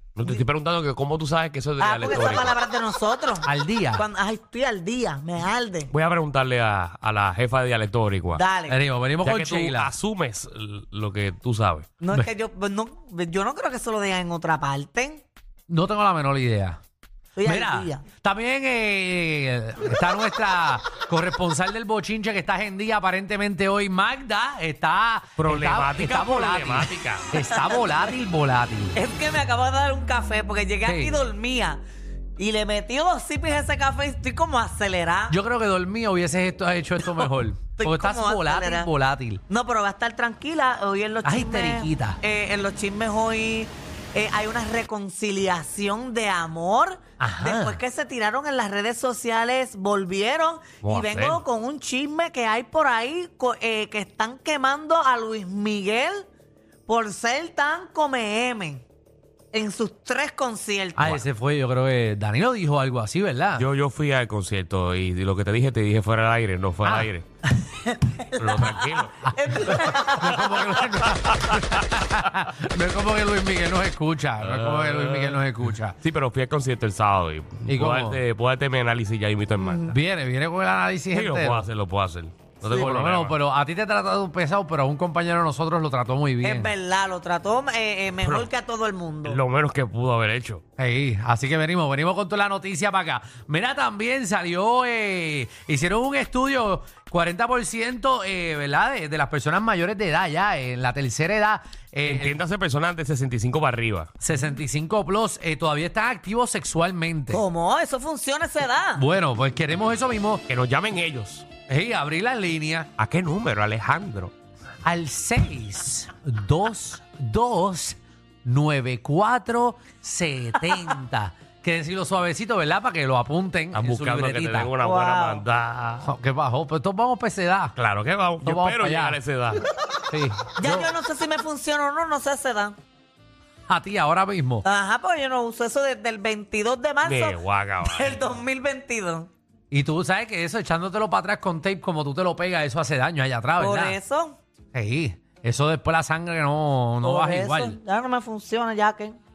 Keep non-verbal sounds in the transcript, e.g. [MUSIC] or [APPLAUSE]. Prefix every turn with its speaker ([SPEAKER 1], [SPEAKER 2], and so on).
[SPEAKER 1] No te estoy preguntando que cómo tú sabes que eso es de
[SPEAKER 2] Ah, porque
[SPEAKER 1] dialecto
[SPEAKER 2] esa
[SPEAKER 1] boricua.
[SPEAKER 2] palabra es de nosotros.
[SPEAKER 3] Al día.
[SPEAKER 2] Cuando- ay, estoy al día, me arde.
[SPEAKER 1] Voy a preguntarle a, a la jefa de dialecto boricua.
[SPEAKER 2] Dale.
[SPEAKER 3] Venimos, Ah, venimos
[SPEAKER 1] Ya
[SPEAKER 3] con
[SPEAKER 1] que tú
[SPEAKER 3] Sheila.
[SPEAKER 1] asumes l- lo que tú sabes.
[SPEAKER 2] No es que yo pues, no, yo no creo que eso lo digan en otra parte.
[SPEAKER 3] No tengo la menor idea.
[SPEAKER 2] Estoy al
[SPEAKER 3] Mira,
[SPEAKER 2] día.
[SPEAKER 3] también eh, está nuestra [LAUGHS] corresponsal del bochinche que está en día aparentemente hoy, Magda. Está
[SPEAKER 1] Problemática,
[SPEAKER 3] Está, está volátil.
[SPEAKER 1] problemática.
[SPEAKER 3] Está volátil, volátil.
[SPEAKER 2] Es que me acabo de dar un café porque llegué
[SPEAKER 3] Sí.
[SPEAKER 2] aquí y dormía. Y le metí dos sipis a ese café y estoy como acelerada.
[SPEAKER 3] Yo creo que dormí hubieses esto, hecho esto mejor.
[SPEAKER 2] [LAUGHS] estoy
[SPEAKER 3] Porque estás
[SPEAKER 2] como
[SPEAKER 3] volátil,
[SPEAKER 2] acelerada.
[SPEAKER 3] volátil.
[SPEAKER 2] No, pero va a estar tranquila. Hoy en los
[SPEAKER 3] Ay,
[SPEAKER 2] chismes.
[SPEAKER 3] teriquita.
[SPEAKER 2] eh, en los chismes hoy eh, hay una reconciliación de amor.
[SPEAKER 3] Ajá.
[SPEAKER 2] Después que se tiraron en las redes sociales, volvieron.
[SPEAKER 1] Vamos
[SPEAKER 2] Y
[SPEAKER 1] a
[SPEAKER 2] vengo
[SPEAKER 1] hacer.
[SPEAKER 2] con un chisme que hay por ahí co- eh, que están quemando a Luis Miguel por ser tan come M en sus tres conciertos.
[SPEAKER 3] Ah, ese fue, yo creo que Danilo dijo algo así, ¿verdad?
[SPEAKER 1] Yo, yo fui al concierto y, lo que te dije, te dije fuera al aire, no fue
[SPEAKER 3] Ah.
[SPEAKER 1] al aire. [LAUGHS] Pero tranquilo.
[SPEAKER 3] No es como que- [LAUGHS] no es como que Luis Miguel nos escucha. No es como que Luis Miguel nos escucha.
[SPEAKER 1] Sí, pero fui al concierto el sábado y, puedo,
[SPEAKER 3] ¿Y cómo?
[SPEAKER 1] darte, puedo darte mi análisis ya invito en Marta.
[SPEAKER 3] Viene, viene con el análisis
[SPEAKER 1] Sí, lo
[SPEAKER 3] entero.
[SPEAKER 1] puedo hacer, lo puedo hacer. No tengo
[SPEAKER 3] por lo
[SPEAKER 1] problema.
[SPEAKER 3] menos, pero a ti te trata de un pesado, pero a un compañero de nosotros lo trató muy bien.
[SPEAKER 2] Es verdad, lo trató eh, eh, mejor
[SPEAKER 1] Pero-
[SPEAKER 2] que a todo el mundo.
[SPEAKER 1] Lo menos que pudo haber hecho.
[SPEAKER 3] Ey, así que venimos, venimos con toda la noticia para acá. Mira, también salió, eh, hicieron un estudio, 40%, eh, ¿verdad? De, de las personas mayores de edad ya, en la tercera edad. eh,
[SPEAKER 1] Entiéndase personas de 65 para arriba.
[SPEAKER 3] 65 plus, eh, todavía están activos sexualmente.
[SPEAKER 2] ¿Cómo? Eso funciona a esa edad.
[SPEAKER 3] Bueno, pues queremos eso mismo.
[SPEAKER 1] Que nos llamen ellos.
[SPEAKER 3] Ey, abrir las líneas
[SPEAKER 1] ¿A qué número, Alejandro?
[SPEAKER 3] al
[SPEAKER 1] [LAUGHS]
[SPEAKER 3] 6229470. que decirlo suavecito, ¿verdad? Para que lo apunten
[SPEAKER 1] Están
[SPEAKER 3] en su
[SPEAKER 1] buscando que te
[SPEAKER 3] libretita.
[SPEAKER 1] den una buena
[SPEAKER 2] Wow.
[SPEAKER 1] mandada.
[SPEAKER 3] Oh, ¿Qué bajó? Pues todos vamos para esa edad.
[SPEAKER 1] Claro que vamos.
[SPEAKER 3] No
[SPEAKER 1] Yo
[SPEAKER 3] vamos
[SPEAKER 1] espero
[SPEAKER 3] pa' allá.
[SPEAKER 1] llegar a esa edad.
[SPEAKER 3] Sí.
[SPEAKER 2] Ya
[SPEAKER 3] Yo-
[SPEAKER 2] yo no sé si me funciona o no, no sé a esa edad.
[SPEAKER 3] [LAUGHS] A ti ahora mismo.
[SPEAKER 2] Ajá, porque yo no uso eso desde el 22 de marzo
[SPEAKER 1] De guaca,
[SPEAKER 2] del 2022.
[SPEAKER 3] Y tú sabes que eso, echándotelo para atrás con tape, como tú te lo pegas, eso hace daño allá atrás,
[SPEAKER 2] Por
[SPEAKER 3] ¿verdad?
[SPEAKER 2] eso.
[SPEAKER 3] Sí. Eso después la sangre no, no
[SPEAKER 2] por
[SPEAKER 3] baja
[SPEAKER 2] eso,
[SPEAKER 3] igual.
[SPEAKER 2] Ya no me funciona, ya que.